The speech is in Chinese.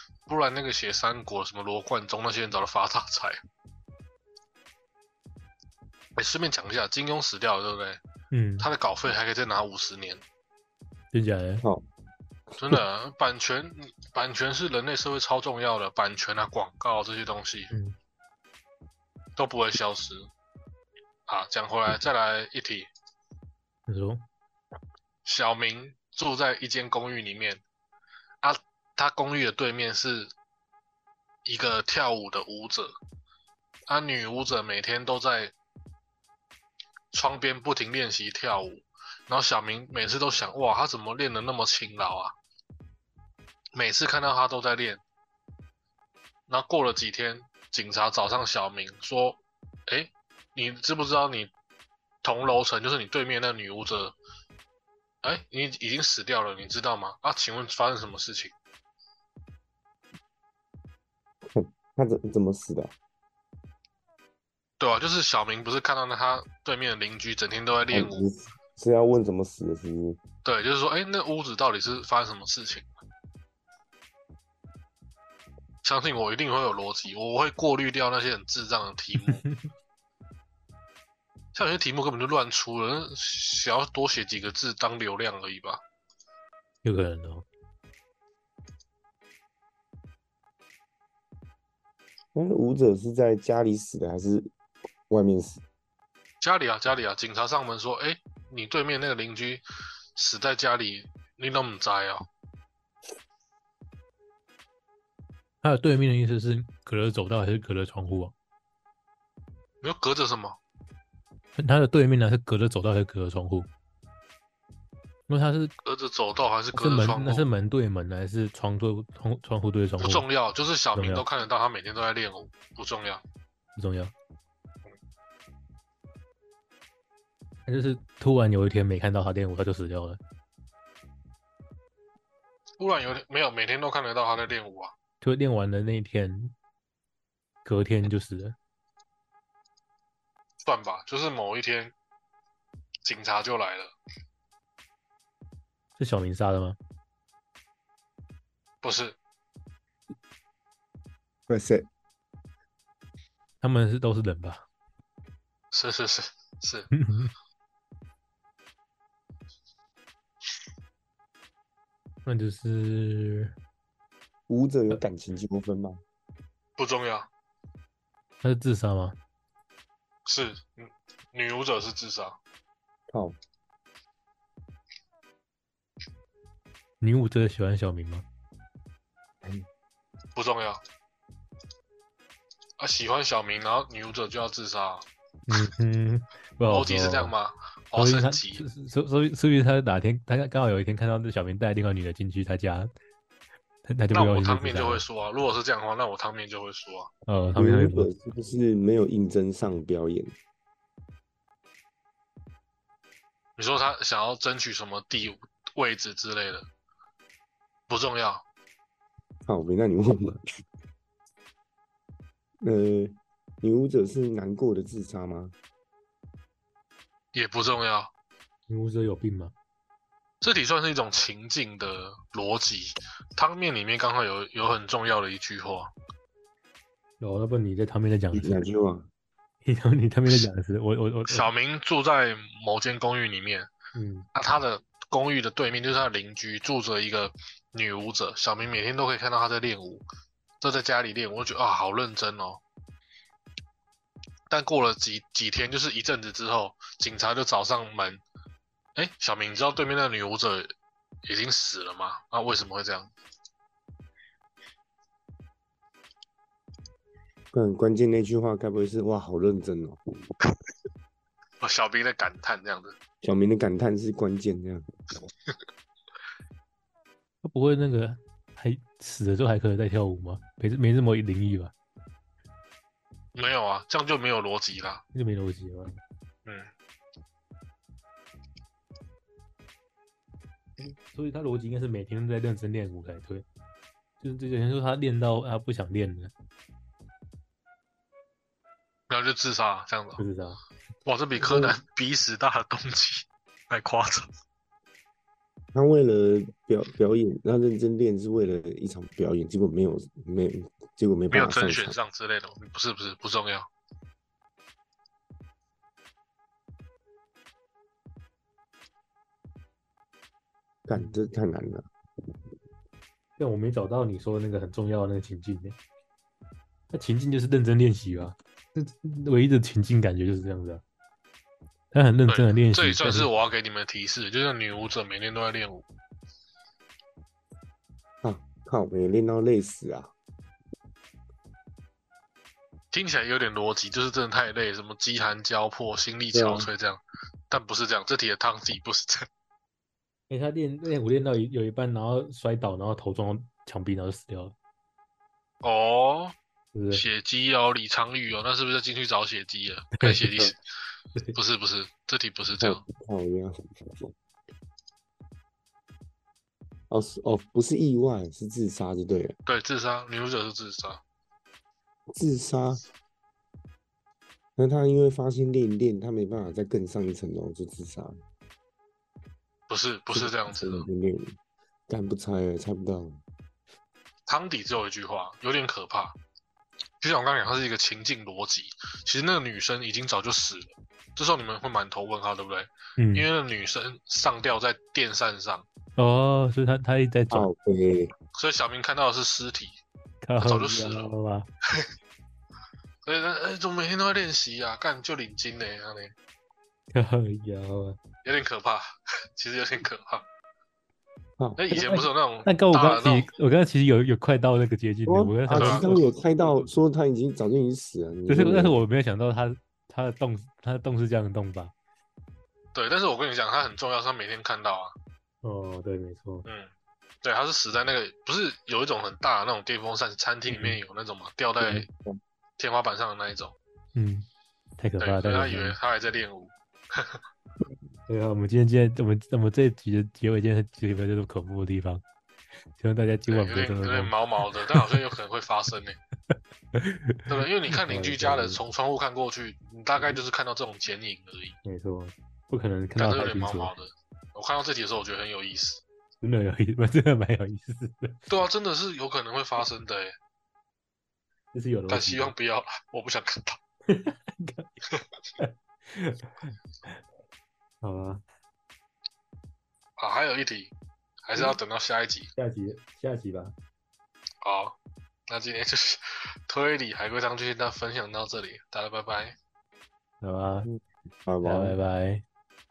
不然那个写三国什么罗贯中那些人早就发大财。哎，顺便讲一下，金庸死掉了，对不对？嗯，他的稿费还可以再拿五十年，真假的？好，真的。版权，版权是人类社会超重要的，版权啊、广告这些东西，嗯都不会消失。啊，讲回来，再来一题。你说小明住在一间公寓里面，啊，他公寓的对面是一个跳舞的舞者，啊，女舞者每天都在窗边不停练习跳舞，然后小明每次都想，哇，他怎么练得那么勤劳啊？每次看到他都在练，然后过了几天，警察找上小明说，诶，你知不知道你同楼层就是你对面那女舞者哎、你已经死掉了，你知道吗？啊，请问发生什么事情？他怎怎么死的啊？对啊，就是小明不是看到那他对面的邻居整天都在练啊舞，你是是要问怎么死的，是不是？对，就是说，哎、那屋子到底是发生什么事情？相信我，一定会有逻辑，我会过滤掉那些很智障的题目。像有些题目根本就乱出了，那想要多写几个字当流量而已吧。有可能哦。那个舞者是在家里死的还是外面死？家里啊，家里啊，警察上门说，哎、你对面那个邻居死在家里，你都不知啊？他的对面的意思是隔着走道还是隔着窗户啊？你又隔着什么？他的对面呢是隔着走道还是隔着窗户？因为他是隔着走道还是是隔着门窗那是户？门对门还是窗对窗窗户对窗户？不重要，就是小重明要都看得到，他每天都在练舞，不重要。不重要。他就是突然有一天没看到他练舞，他就死掉了。突然有点没有，每天都看得到他在练舞啊。就练完的那一天，隔天就死了。算吧，就是某一天，警察就来了，是小明杀的吗？不是哇塞，他们是都是人吧？ 是是是是，那就是舞者呃有感情纠纷吗？不重要，他是自杀吗？是嗯女舞者是自杀，靠，女舞真的喜欢小明吗？不重要。啊，喜欢小明，然后女舞者就要自哦杀，嗯哼， 不好逻说辑是这样？吗？哦好哦所以他神奇，所所以所以他哪天他刚好有一天看到这小明带另外女的进去他家，他他就那不高我兴汤面自杀就了会说啊，如果是这样的话，那我汤面就会说啊，呃，他舞们还有者是不是没有应征上表演？你说他想要争取什么地位置之类的，不重要，靠北，那你问我， 呃，女舞者是难过的自杀吗？也不重要。女舞者有病吗？这题算是一种情境的逻辑。汤面里面刚好有有很重要的一句话，有，哦要不然你在旁边再讲一次哪，句话？你从 你旁边再讲一次，我我我我小明住在某间公寓里面，嗯那他的公寓的对面就是他的邻居住着一个女舞者，小明每天都可以看到她在练舞，都在家里练舞，我就觉得啊好认真哦。但过了几几天，就是一阵子之后，警察就找上门。哎，小明，你知道对面那个女舞者已经死了吗？啊，为什么会这样？但关键那句话该不会是哇，好认真哦？哦小明在感叹这样子。小明的感叹是关键，这样他不会那个还死了之后还可以再跳舞吗？没这没这么灵异吧？没有啊，这样就没有逻辑啦。那就没逻辑了吧。嗯，所以他逻辑应该是每天都在认真练舞才对，就是这些人说他练到他不想练了，然后就自杀这样子不哦。知道。哇，这比柯南 逼死大的动机 还夸张。他为了表表演，他认真练是为了一场表演，结果没有没结果没没有办法甄选上场。上之类的，不是不是不重要。干，这太难了。但我没找到你说的那个很重要的那个情境耶。那情境就是认真练习吧，这这唯一的情境感觉就是这样子啊。他很认真的练习，这也算但是我要给你们的提示，就是女舞者每天都在练舞，靠北，练到累死啊！听起来有点逻辑，就是真的太累，什么饥寒交迫、心力对啊憔悴这样，但不是这样。这题的汤底不是这样， 哎、他练练舞练到一有一半，然后摔倒，然后头撞到墙壁，然后就死掉了，哦，是不是？血姬哦，李昌钰哦，那是不是要进去找血姬了？看血姬死对不是不是，这题不是这样，靠啊呀！哦是哦，不是意外，是自杀就对了。对，自杀，女舞者是自杀。自杀。那他因为发现练一练，他没办法再更上一层楼，就自杀了。不是不是这样子真的啊的，练练，干不猜了，猜不到。汤底只有一句话，有点可怕。就像我刚刚讲，它是一个情境逻辑。其实那个女生已经早就死了，这时候你们会满头问号，对不对？嗯因，为那个女生上吊在电扇上，哦，所以他他一直在转，靠背，所以小明看到的是尸体。他早就死了吧？所以呢，哎、怎么每天都在练习啊？干就领金嘞，那里靠腰啊！有点可怕，其实有点可怕。靠那以前不是有那种嗯那刚我大刚的那其种实我刚刚其实有有快到那个接近了，我我啊，刚才对刚啊刚有猜到说他已经早就已经死了，你就是那个但是我没有想到他他的洞他的洞是这样的洞吧？对，但是我跟你讲，它很重要，是它每天看到啊。哦，对，没错，嗯，对，它是死在那个不是有一种很大的那种电风扇，餐厅里面有那种嘛，吊在嗯天花板上的那一种。嗯，太可怕对，所了，太以他可怕以为了。他还在练舞。对啊，我们今天今天我们我们这一集的结尾，今天结尾就是恐怖的地方，希望大家今对，晚有不要点这么有点梦毛毛的，但好像有可能会发生呢、对 不对？因为你看邻居家对的，对从窗户看过去，你大概就是看到这种剪影而已，没错，不可能看感到觉有太点清毛毛楚，的。我看到这题的时候，我觉得很有意思。真的有意，真的蛮有意思的，对啊，真的是有可能会发生的、欸，就是有逻辑的。但希望不要啦，我不想看到。 好啊，啊，还有一题，还是要等到下一集。下集下集吧，好，那今天就是 推理海龟汤就先到分享到这里，大家拜拜。好啊，好吧拜拜。